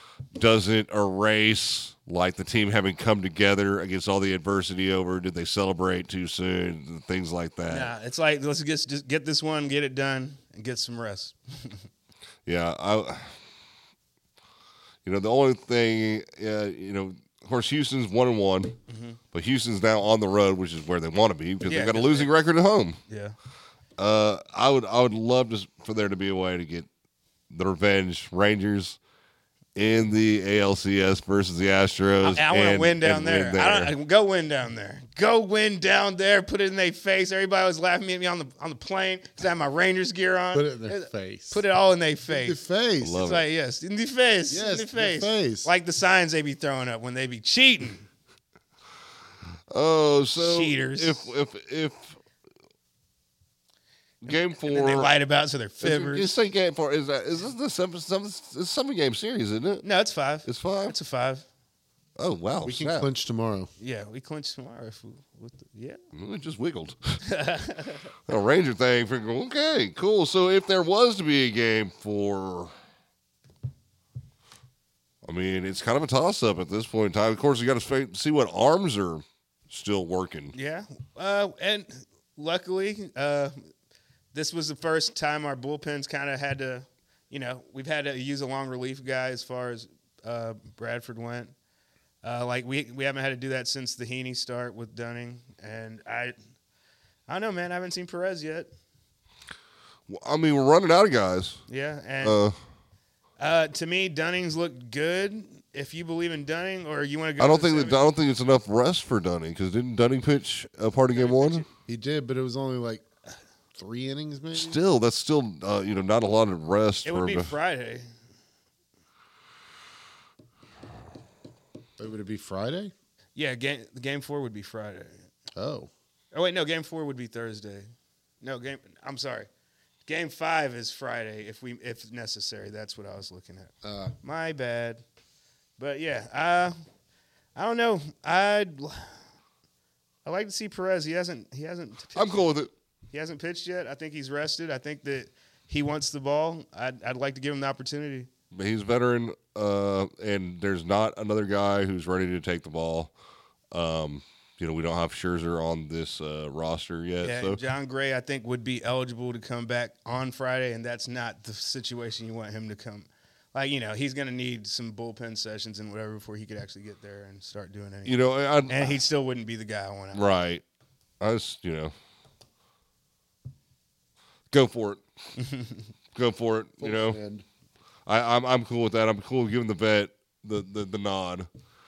doesn't erase like the team having come together against all the adversity over. Did they celebrate too soon? and Things like that. nah, it's like let's just just get this one, get it done, and get some rest. Yeah, I. You know, the only thing, uh, you know, of course, Houston's one and one, but Houston's now on the road, which is where they want to be because Mm-hmm. Yeah, they've got a 'cause losing record at home. Yeah. Uh, I would I would love to, for there to be a way to get the revenge Rangers in the ALCS versus the Astros. I want to and- win down and there. win I don't, go win down there. Go win down there. Put it in their face. Everybody was laughing at me on the on the plane because I had my Rangers gear on. Put it in their face. Put it all in their in the face. face. Love It's like yes, in the face. Yes, in the in their face. face. Like the signs they be throwing up when they be cheating. oh, so Cheaters. If if if game four. And then they lied about it, so they're is it- fibbers. It's like game four. Is that is this the seven, seven, it's seven game series, isn't it? No, it's five. It's five. It's a five. oh wow, we can snap. clinch tomorrow. Yeah, we clinch tomorrow. If we, with the, yeah. Mm, It just wiggled. a Ranger thing. For, okay, cool. So if there was to be a game for, I mean, it's kind of a toss up at this point in time. Of course, you got to see what arms are still working. Yeah. Uh, and luckily, uh, this was the first time our bullpens kind of had to, you know, we've had to use a long relief guy as far as uh, Bradford went. Uh, like we we haven't had to do that since the Heaney start with Dunning, and I, I don't know, man. I haven't seen Perez yet. Well, I mean, we're running out of guys. Yeah, and uh, Uh, to me, Dunning's looked good. If you believe in Dunning, or you want to go, I to don't the think that I seven- don't think it's enough rest for Dunning because didn't Dunning pitch a part of game one? He did, but it was only like three innings, maybe. Still, that's still uh, you know not a lot of rest. it for would be a- Friday. Wait, would it be Friday? Yeah, game game four would be Friday. Oh, Oh wait, no. Game four would be Thursday. No game. I'm sorry. Game five is Friday if we if necessary. That's what I was looking at. uh, My bad. But yeah, uh, I don't know. I'd I like to see Perez. He hasn't he hasn't pitched, I'm cool with it. he hasn't pitched yet. I think he's rested. I think that he wants the ball. I'd I'd like to give him the opportunity. But he's a veteran, uh, and there's not another guy who's ready to take the ball. Um, you know, we don't have Scherzer on this uh, roster yet, Yeah, so John Gray, I think, would be eligible to come back on Friday, and that's not the situation you want him to come. Like, you know, he's going to need some bullpen sessions and whatever before he could actually get there and start doing anything. you know, I, I- and he still wouldn't be the guy I want to. right. I just, you know, go for it, go for it. You know, and I, I'm I'm cool with that. I'm cool giving the vet the the, the nod